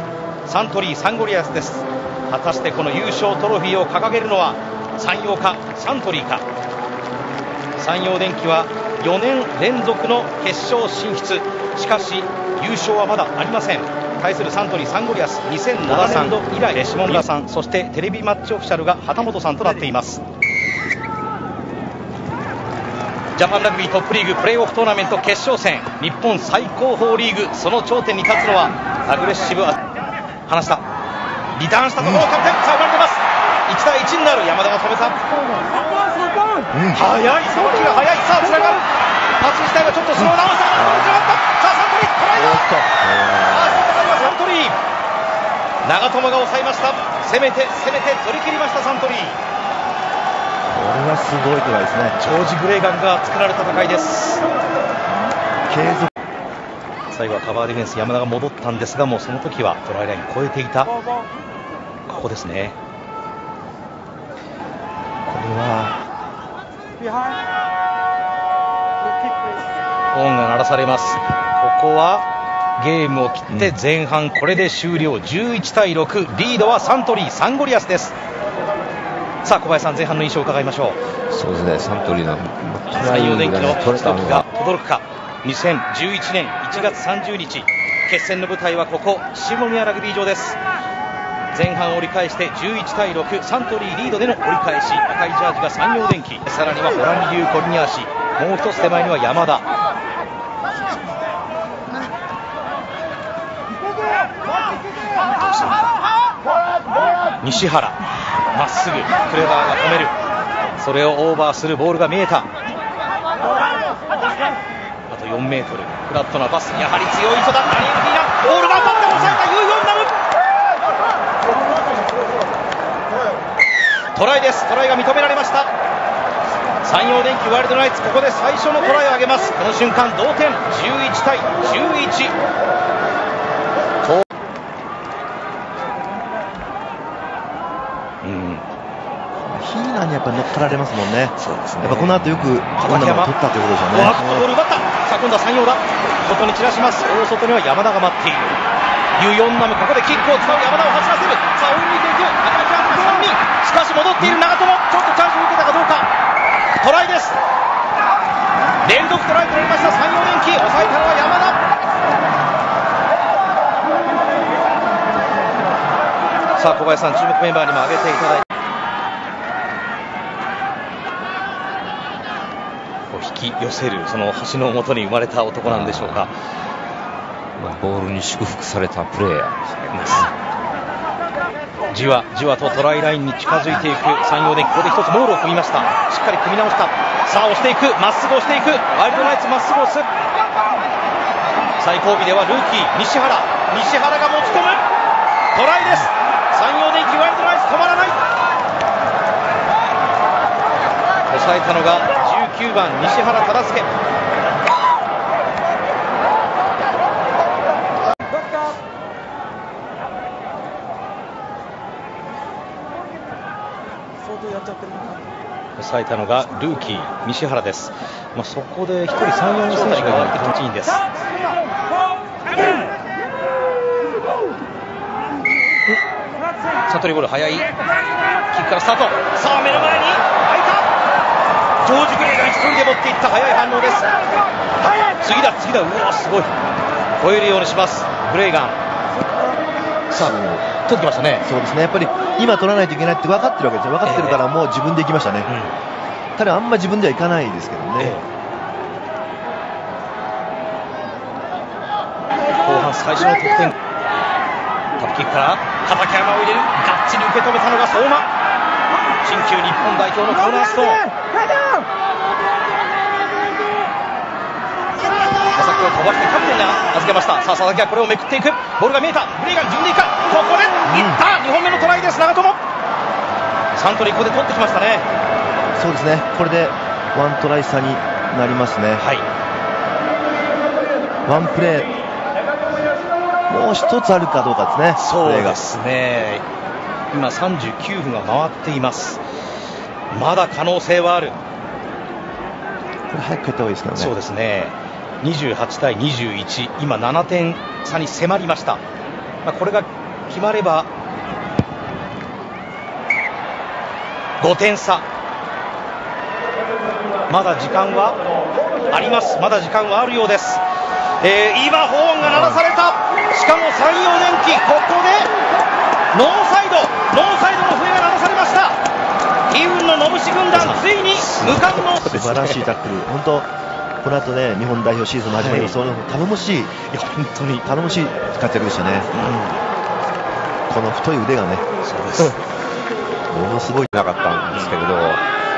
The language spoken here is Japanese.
サントリーサンゴリアスです。果たしてこの優勝トロフィーを掲げるのは山陽かサントリーか。山陽電機は4年連続の決勝進出。しかし優勝はまだありません。対するサントリーサンゴリアス2007年度以来。下村さん。そしてテレビマッチオフィシャルが旗本さんとなっていますジャパンラグビートップリーグプレーオフトーナメント決勝戦。日本最高峰リーグ。その頂点に立つのはアグレッシブ離した。リターンしたと。ころをキャプテンさあ生まれてます。1対1になる。山田が止めた、うん、速い。送球が速い。さあつながる。パス自体はちょっとスローダウンした。さあサントリートライだ。あー。サントリー。長友が抑えました。攻めて攻めて取り切りましたサントリーはすごいトライですね。ジョージ・グレーガンが作られた戦いです。継続。最後はカバーディフェンス山田が戻ったんですがもうその時はトライライン超えていた。ここですね。これはホーンが鳴らされます。ここはゲームを切って前半これで終了。11対6リードはサントリーサンゴリアスですさあ小林さん前半の印象を伺いましょう。そうですねサントリーの山陽電機のストックが轟くか。2011年1月30日。決戦の舞台はここ下宮ラグビー場です。前半折り返して11対6サントリーリードでの折り返し。赤いジャージが山陽電機。さらにはホラン流コリニアーシ。もう一つ手前には山田。西原まっすぐクレバーが止める。それをオーバーするボールが見えた。あと4メートル。フラットなパス。やはり強い人だ。ったリーナボールが当たって抑えた。ユーヨンナム。トライです。トライが認められました。山陽電機ワイルドナイツここで最初のトライを挙げます。この瞬間同点。11対11ヒーにやっぱ乗っかられますもんね。そうですね。やっぱこの後よくこんなの取ったということでしょうね。ボール奪った。さあ今度は山陽だ外に散らします。大外には山田が待っている。ユヨンナムここでキックを使う山田を走らせる。さあ追い抜いていく赤いキャンプ3人しかし戻っている長友。ちょっとチャンスを受けたかどうか。トライです。連続トライ取られました。山陽電機抑えたのは山田。さあ小林さん注目メンバーにも挙げていただいてこう引き寄せるその橋のもとに生まれた男なんでしょうか。まあボールに祝福されたプレーヤーです。じわじわとトライラインに近づいていく。山陽電機ここで一つモールを組みました。しっかり組み直した。さあ押していく。まっすぐ押していく。ワイルドナイツまっすぐ押す。最後尾ではルーキー西原。西原が持ち込む。トライです。山陽電機ワイルドナイツ止まらない。抑えたのが19番西原忠介。抑えたのがルーキー西原です、まあ、そこで1人3、4人選手がいないと8人です。サントリーボール早いキックからスタート。さあ目の前にジョージ・グレイが1人で持っていった早い反応です。次だ次だ。うわすごい。超えるようにします。グレイガン。さあ取ってきましたね。そうですね。やっぱり今取らないといけないって分かってるわけですよ。分かってるからもう自分で行きましたね。ただあんま自分では行かないですけどね。後半最初の得点。タップキックから。畠山を入れる。がっちり受け止めたのが相馬。新旧日本代表のコーナーストーン佐々木を飛ばしてキャプテンが預けました。さあ佐々木はこれをめくっていく。ボールが見えた。グレイガン自分でいく。かここでいった。2本目のトライです。長友。サントリーここで取ってきましたね。そうですね。これでワントライ差になりますね。はい。ワンプレー。もう一つあるかどうかですね。そうですね。今39分が回っています。まだ可能性はある。これ早く帰った方がいいですからね。そうですね28対21、今7点差に迫りました。まあ、これが決まれば5点差。まだ時間はあります。まだ時間はあるようです。えー今、ホーンが鳴らされた。しかも山陽電機、ここでノーサイド、ノーサイドの笛が鳴らされました。悲運の野虫軍団、ついに無冠の素晴らしいタックル、本当、この後ね、日本代表シーズンも始まる、はい。その頼もしい、いや本当に頼もしい活躍でしたね、この太い腕がね、そうです。ものすごい、なかったんですけれど、この